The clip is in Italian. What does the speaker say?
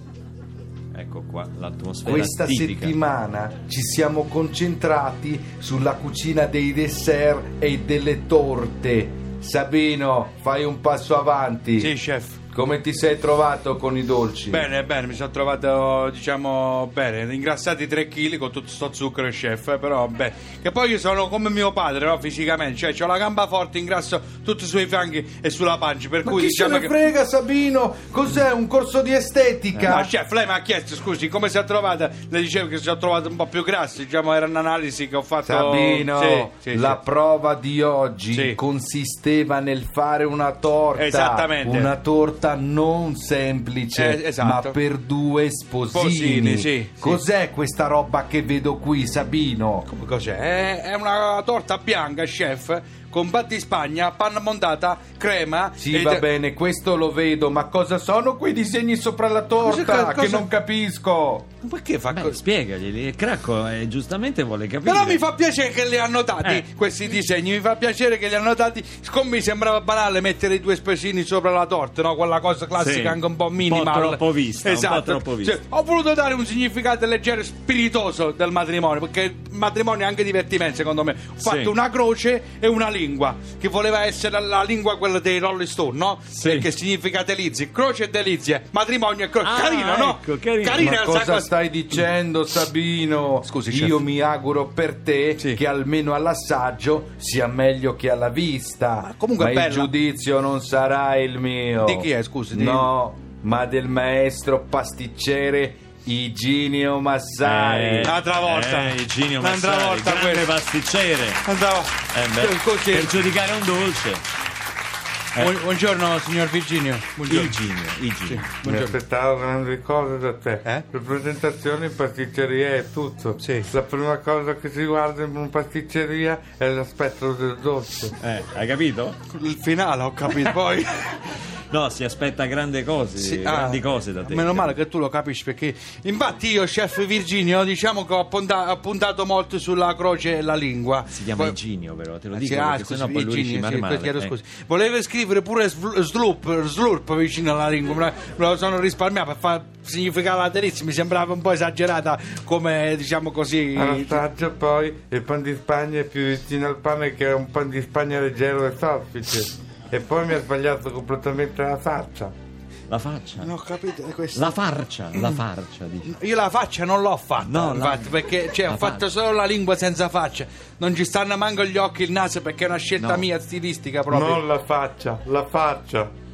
Ecco qua l'atmosfera Questa tipica. settimana ci siamo concentrati sulla cucina dei dessert e delle torte. Sabino, fai un passo avanti. Sì, chef. Come ti sei trovato con i dolci? Bene, bene, mi sono trovato, diciamo, bene, ingrassati 3 kg con tutto sto zucchero, chef, eh, però, beh, che poi io sono come mio padre, no, fisicamente, cioè, ho la gamba forte, ingrasso tutto sui fianchi e sulla pancia, per Ma cui, chi diciamo se ne che... frega, Sabino? Cos'è un corso di estetica? Eh, Ma chef, lei mi ha chiesto, scusi, come si è trovata? Le dicevo che si è trovata un po' più grassa, diciamo, era un'analisi che ho fatto... Sabino, Certo. Sì, sì, la sì. prova di oggi Sì. consisteva nel fare una torta. Esattamente. Una torta non semplice, Eh, esatto. ma per due sposini. Sposini, sì, sì. Cos'è questa roba che vedo qui, Sabino? Come Cos'è? È- È una torta bianca, chef, con battispagna, panna montata, crema... Sì, e- va bene, questo lo vedo, ma cosa sono quei disegni sopra la torta? Cosa- cosa- Che non capisco. Ma Perché fa Beh, così? spiegaglieli, e Cracco eh, giustamente vuole capire. Però mi fa piacere che li ha notati Eh. questi disegni, mi fa piacere che li ha notati. Siccome mi sembrava banale mettere i due spesini sopra la torta, no? quella cosa classica Sì. anche un po' Un po' minimal. troppo vista, un po' esatto. troppo vista. Cioè, ho voluto dare un significato leggero e spiritoso del matrimonio, perché il matrimonio è anche divertimento, secondo me. Ho fatto Sì. una croce e una lingua, che voleva essere la lingua quella dei Rolling Stone, no? Sì. Che significa delizia, croce e delizia, matrimonio e croce. Ah, carino, no? ecco, carino. Carina Ma sta cosa cosa. stai dicendo, Sabino? Scusi, chef. Io mi auguro per te Sì. che almeno all'assaggio sia meglio che alla vista. Ma Ah, comunque è Ma il bella. giudizio non sarà il mio. Di chi è, scusi, di- No, ma del maestro pasticciere Iginio Massari. Eh, Un'altra Ah, volta. Eh, Ginio Un'altra Massari, volta grande questo. pasticcere. Andavo. Eh, beh, Così. per giudicare un dolce. Eh. Buon- Buongiorno signor Virginio. Buongiorno. Iginio, Iginio. Mi aspettavo grandi cose da te. Eh? Le presentazioni, pasticceria e tutto. Sì. La prima cosa che si guarda in una pasticceria è l'aspetto del dolce. Eh, hai capito? Il finale ho capito poi. No, si aspetta grande cose, Sì, ah, grandi cose da te. Meno male che tu lo capisci perché infatti io chef Virginio diciamo che ho apponda- ho puntato molto sulla croce e la lingua. Si chiama Poi- Iginio però, te lo Ah, dico, sì, ah, perché scusi, sennò poi lui Virginio, ci sì, rimane male. chiedo eh. scusa. Volevo scrivere pure sl- slurp, slurp vicino alla lingua, me la- me lo sono risparmiato per far significare la delizia, mi sembrava un po' esagerata come diciamo così. All'assaggio poi il pan di Spagna è più vicino al pane che è un pan di Spagna leggero e soffice. E poi mi ha sbagliato completamente la faccia. La faccia. Non ho capito è questo. La farcia, la farcia, dici. Io la faccia non l'ho fatta, No, la- infatti, perché cioè, la ho fatto solo la lingua senza faccia. Non ci stanno manco gli occhi, il naso, perché è una scelta No. mia stilistica proprio. Non la faccia, la faccia.